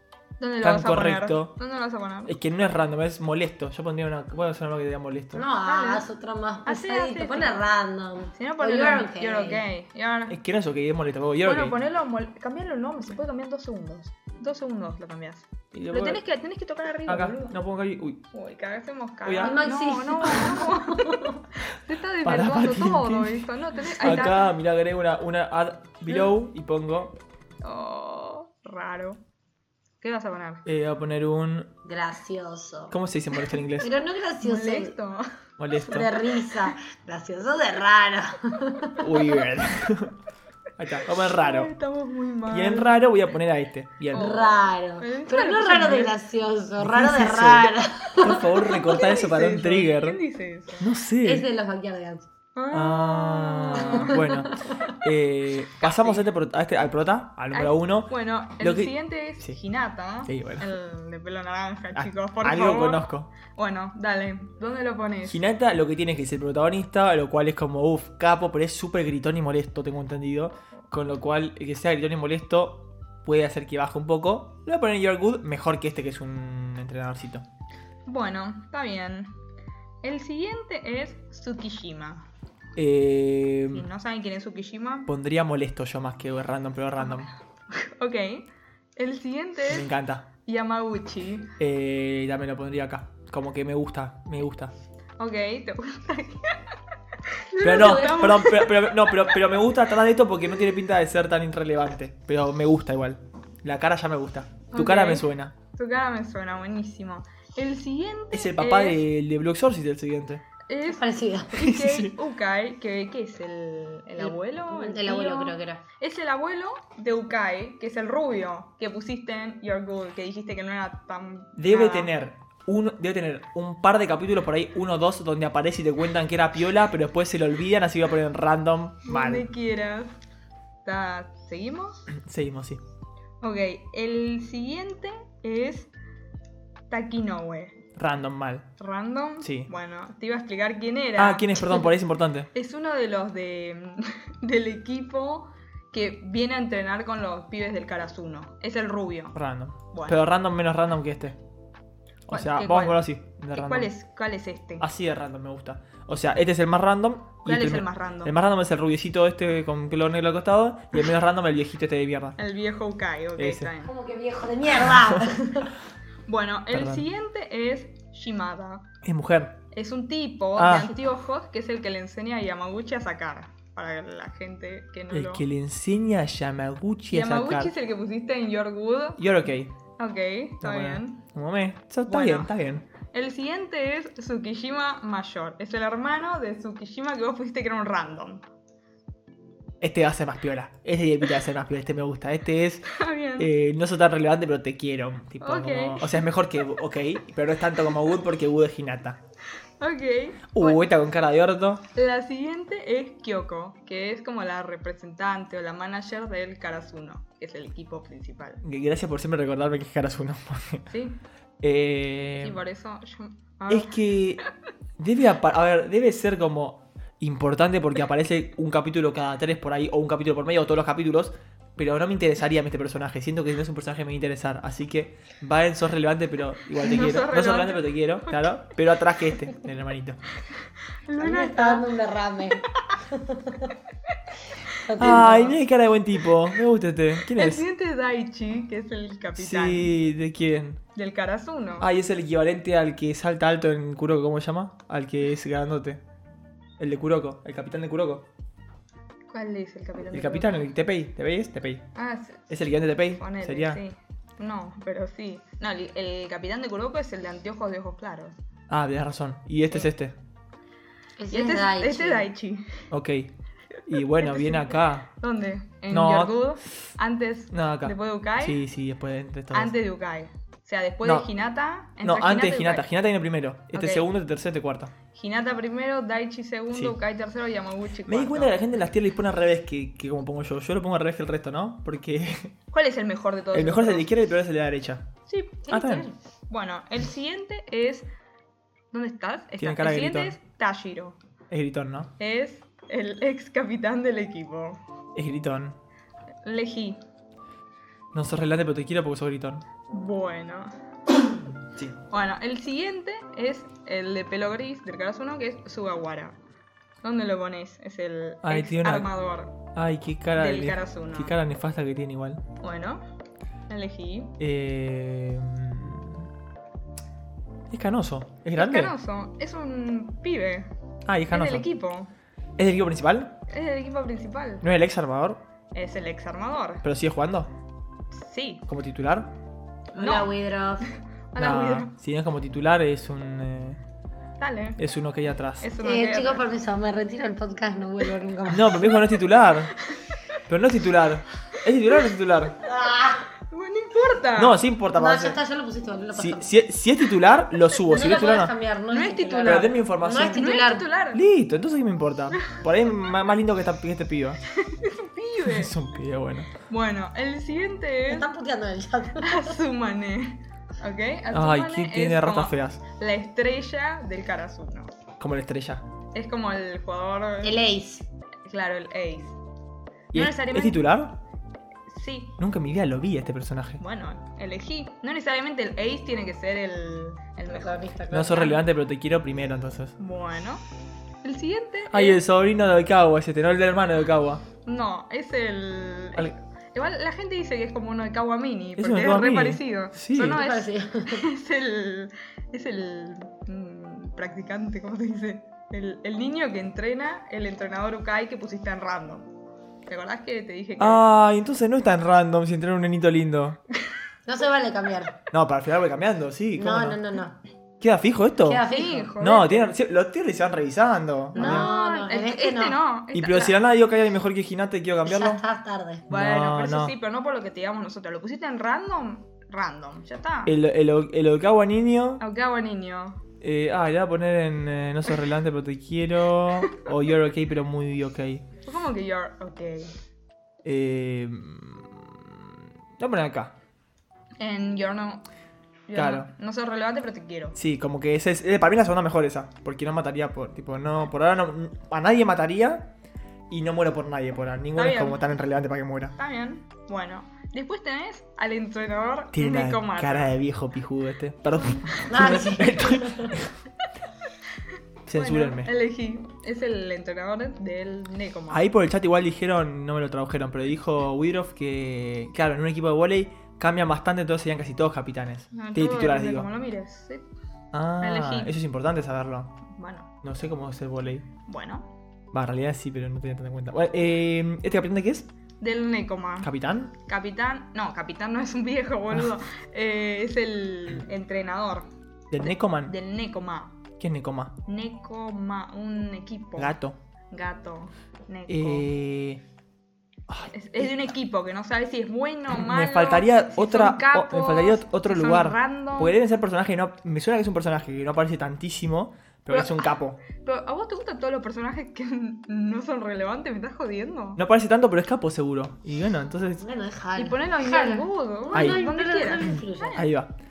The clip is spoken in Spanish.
¿Dónde lo tan vas a poner? correcto. Eh, ¿Dónde lo vas a poner? Es que no es random, es molesto. Yo pondría una. Voy a hacer algo que diga molesto. No hagas Ah, otra más Así, pesadito. así, Ponle así. random. Si no, O ponelo oh, you're en okay. You're okay. You're- Es que no es ok, es molesto. como, Yo bueno, ok. ponelo, mol- cambialo el nombre, se puede cambiar en dos segundos. Dos segundos lo cambias. Y lo Lo pongo tenés que, tenés que tocar arriba, Acá, boludo. no pongo ahí. Uy, Uy, cagaste mosca. Uy, ah. Maxi. No, no, no. Te está Pará, desvirtuando Martín, todo, ¿qué? hijo. No, tenés... Ahí acá, mirá, agrego una, una ad below y pongo está. Oh, raro. ¿Qué vas a poner? Eh, voy a poner un. Gracioso. ¿Cómo se dice molesto en inglés? Pero no gracioso. ¿Molesto? Molesto. De risa. Gracioso de raro. Weird. Ahí está, vamos a raro. Estamos muy mal. Y en raro voy a poner a este. Bien. Oh. Raro. Pero Pero no no raro sé. de gracioso, raro de dice eso? raro. Por favor, recortá ¿Quién eso dice para un eso? ¿Quién trigger. dice eso? No Es sé. de los Backyardigans. Ah, bueno. Eh, pasamos a este, pro- a este- al prota, al número Ay, uno. Bueno, el Lo que- siguiente es Sí. Hinata. Sí, bueno. El de pelo naranja, Ah, chicos, por algo favor. conozco. Bueno, dale. ¿Dónde lo pones? Hinata lo que tiene es que es el protagonista, lo cual es como, uff, capo, pero es súper gritón y molesto, tengo entendido. Con lo cual, el que sea gritón y molesto puede hacer que baje un poco. Le voy a poner You're Good, mejor que este que es un entrenadorcito. Bueno, está bien. El siguiente es Tsukishima. Eh, Si no saben quién es Tsukishima, Pondría molesto yo más que random, pero random. ok. El siguiente Me es encanta. Yamaguchi. Eh, ya me lo pondría acá. Como que me gusta, me gusta. Ok, te gusta. Pero no, perdón, pero, pero- no, pero, pero me gusta atrás de esto porque no tiene pinta de ser tan irrelevante. Pero me gusta igual. La cara ya me gusta. Tu Ok. cara me suena. Tu cara me suena, buenísimo. El siguiente Es el papá es, de, de Blue Exorcist, el siguiente. Es es parecido. Ikei Sí. Ukai, que, que es el, el abuelo. El, El, abuelo tío. creo que era. Es el abuelo de Ukai, que es el rubio que pusiste en Your Good, que dijiste que no era tan. Debe nada. tener. Un, debe tener un par de capítulos por ahí, uno o dos, donde aparece y te cuentan que era piola, pero después se lo olvidan, así voy a poner en random. Donde Mal. quieras. Ta- ¿Seguimos? Seguimos, sí. Ok, el siguiente es Takinoue. Random, mal. Random. Sí. Bueno, te iba a explicar quién era. Ah, ¿quién es? Perdón, por ahí es importante. Es uno de los de, del equipo que viene a entrenar con los pibes del Karasuno. Es el rubio. Random. Bueno. Pero random menos random que este. O ¿Cuál- sea, qué- vamos cuál? a ponerlo así. de ¿Y random. ¿Cuál es, cuál es este? Así de random, me gusta. O sea, este es Ah, el más random. y ¿Cuál es primer- el más random? El más random es el rubiecito este con pelo negro al costado. Y el menos random el viejito este de mierda. El viejo Ukai, ok, Ese. está bien. Como que viejo de mierda. Bueno, el Perdón. siguiente es Shimada. Es mujer. Es un tipo Ah. de anteojos que es el que le enseña a Yamaguchi a sacar. Para la gente que no El lo... que le enseña a Yamaguchi a Yamaguchi sacar. es el que pusiste en Your Good. You're okay. Ok, está Bueno, bien. Un momento. Está Bueno. bien, está bien. El siguiente es Tsukishima Mayor. Es el hermano de Tsukishima que vos pusiste que era un random. Este va a ser más piola. Este va a ser más piola. Este me gusta. Este es. Está bien. eh, no soy tan relevante, pero te quiero. Tipo, Ok. como- o sea, es mejor que. Ok. Pero no es tanto como Wood porque Wood es Hinata. ok. Uh, Bueno, esta con cara de orto. la siguiente es Kyoko, que es como la representante o la manager del Karasuno, que es el equipo principal. Gracias por siempre recordarme que es Karasuno. ¿Sí? Eh, Y por eso yo... ah, Es que debe, apa- a ver, debe ser como importante porque aparece un capítulo cada tres por ahí, o un capítulo por medio, o todos los capítulos. Pero no me interesaría a mí este personaje. Siento que no es un personaje que me va a interesar. Así que, Baen, sos relevante, pero igual te No quiero. sos No sos relevante, relevante. pero te quiero, claro. Pero atrás que este, del hermanito. A mí Luna me está está... dando un derrame. Lo Ay, tengo. mira qué cara de buen tipo. Me gusta este. ¿Quién El es? siguiente es Daichi, que es el capitán Sí, Ah. ¿de quién? del Karasuno. Ay, es el equivalente al que salta alto en Kuroko, ¿cómo se llama? Al que es grandote. El de Kuroko, el capitán de Kuroko. ¿Cuál es el capitán? El del capitán, Karasuno? el Tepei. ¿Tepei es? Tepei. Ah, sí. ¿Es el guion de Tepei? Ponele, Sería. sí. No, pero sí. No, el, el capitán de Kuroko es el de anteojos de ojos claros. Ah, tienes razón. Y este es este. Ese Y este es Daichi. Este es Daichi. Ok. Y bueno, Este viene acá. ¿Dónde? En No. Yorgudo. Antes. No, acá. Después de Ukai. Sí, sí, después de entre estos dos. Antes de Ukai. O sea, después No. de Hinata. entre No, antes de y Hinata. Ukai. Hinata viene primero. Este Ok. segundo, este tercero, este cuarto. Hinata primero, Daichi segundo, Sí. Ukai tercero, Yamaguchi cuarto. Me di cuenta que la gente en las tier les pone al revés que, que como pongo yo. Yo lo pongo al revés que el resto, ¿no? Porque ¿Cuál es el mejor de todos? el mejor es el de estos? izquierda y el peor es el de la derecha. Sí. Ah, está bien. Bueno, el siguiente es. ¿Dónde estás? Estás. Tiene cara el de siguiente gritón. es Tashiro. Es gritón, ¿no? Es el ex capitán del equipo. Es gritón. Lejí. No sos relante, pero te quiero porque sos gritón. Bueno. Sí. Bueno, el siguiente es el de pelo gris del Karasuno, que es Sugawara. ¿Dónde lo pones? Es el Ay, ex tiene una- armador. Ay, qué cara Del de- Karasuno. Qué cara nefasta que tiene igual. Bueno, elegí. Eh... Es canoso. ¿Es grande? Es canoso, es un pibe. Ah, y es Es del canoso. equipo. ¿Es del equipo principal? Es del equipo principal. ¿No es el ex armador? Es el ex armador. ¿Pero sigue jugando? Sí, ¿Como titular? Hola, No. Widroff. Hola, Nah, Guido. si no es como titular, es un eh, Dale. es uno que hay atrás. Es una Eh, guerra. chicos, permiso, me retiro el podcast, no vuelvo nunca más. No, pero mi hijo no es titular. Pero no es titular. ¿Es titular o no es titular? Ah. Bueno, no importa. No, sí importa. Ah. No, para ya está, ya lo pusiste, lo si, pasamos. si, si es titular, lo subo. no si lo no es podés titular, no. cambiar, no, No es es Pero titular. denme No es información. no titular. es titular. Listo, entonces ¿qué me importa? Por ahí es más, más lindo que, esta- que este pibe. Pibe. Es un pibe bueno. Bueno, el siguiente Me es están puteando en el chat. Azumane. ¿Ok? Ay, Azumane ¿quién es tiene ratas como feas? La estrella del Karasuno. Como la estrella. Es como el jugador. El Ace. Claro, el ace. ¿Y No es, necesariamente- es titular? Sí. Nunca en mi vida lo vi a este personaje. Bueno, elegí. No necesariamente el ace tiene que ser el, el mejor. No sos relevante, pero te quiero primero entonces. Bueno. El siguiente. Ay, el es- sobrino de Okawa, es este, no el hermano de Okawa. No, es el. Al- Igual la gente dice que es como uno de Kawamini, Es porque uno de es, re Kawamini. parecido. Sí. Pero no, es, Sí. es el. Es el. mm, practicante, ¿cómo se dice? El, el niño que entrena, el entrenador Ukai que pusiste en random. ¿Te acordás que te dije que. Ay, entonces no es tan random si entrar un nenito lindo. No se vale cambiar. No, para al final voy cambiando, sí. ¿cómo No, no, no, no. ¿Queda fijo esto? Queda Sí, fijo. joder. no, tiene, sí, los tíos se van revisando. No, Amigo. no, el- en este, este no. no. Y esta- pero si la- la nada digo que hay alguien mejor que Hinata y quiero Ya cambiarlo. está tarde. Bueno, No, por eso no. sí, pero no por lo que te digamos nosotros. ¿Lo pusiste en random? Random, ya está. El, el, el Okawa niño. Okawa niño. eh, ah, le voy a poner en eh, No sos relevante, pero te quiero. O You're okay, pero muy ok. Fue como que you're okay. Eh, mm, voy a poner acá. En you're no. you're Claro. No, no soy relevante, pero te quiero. Sí, como que ese es, eh, para mí la segunda mejor esa. Porque no mataría por. Tipo, no. Por ahora no, a nadie mataría. Y no muero por nadie por ahora. Ninguno Está es bien. como tan irrelevante para que muera. Está bien. Bueno. Después tenés al entrenador Tiene Nico una Mata. cara de viejo pijudo este. Perdón. Ah, sí. Censúrenme. Bueno, elegí. Es el entrenador del Necoma. Ahí por el chat igual dijeron, no me lo tradujeron, pero dijo Widroff que, claro, en un equipo de volei cambian bastante, entonces serían casi todos capitanes. No, Ti- todo titulares, depende digo. Como lo mires. sí. Ah, Elegí. eso es importante saberlo. Bueno. No sé cómo es el volei. Bueno. Va, en realidad sí, pero no tenía tanto en cuenta. Bueno, eh, ¿Este capitán de qué es? Del Necoma. ¿Capitán? Capitán. No, capitán no es un viejo, boludo. Ah. Eh, es el entrenador ¿Del Necoman? del Necoma. ¿Qué es Necoma? Necoma, un equipo. Gato. Gato. Neco. Eh, Es, es de un equipo que no sabe si es bueno o Me malo. faltaría si otra- son capos, o- me faltaría ot- otro si son lugar. random. porque deben ser personajes que no... Me suena que es un personaje que no aparece tantísimo, pero que es un capo. Pero, ¿A vos te gustan todos los personajes que no son relevantes? ¿Me estás jodiendo? No aparece tanto, pero es capo seguro. Y bueno, entonces... Bueno, déjalo. Y ponelo a Jala. Ingrid Good. Bueno, Ahí. No, donde no, no, quieras. no influye. Ahí va.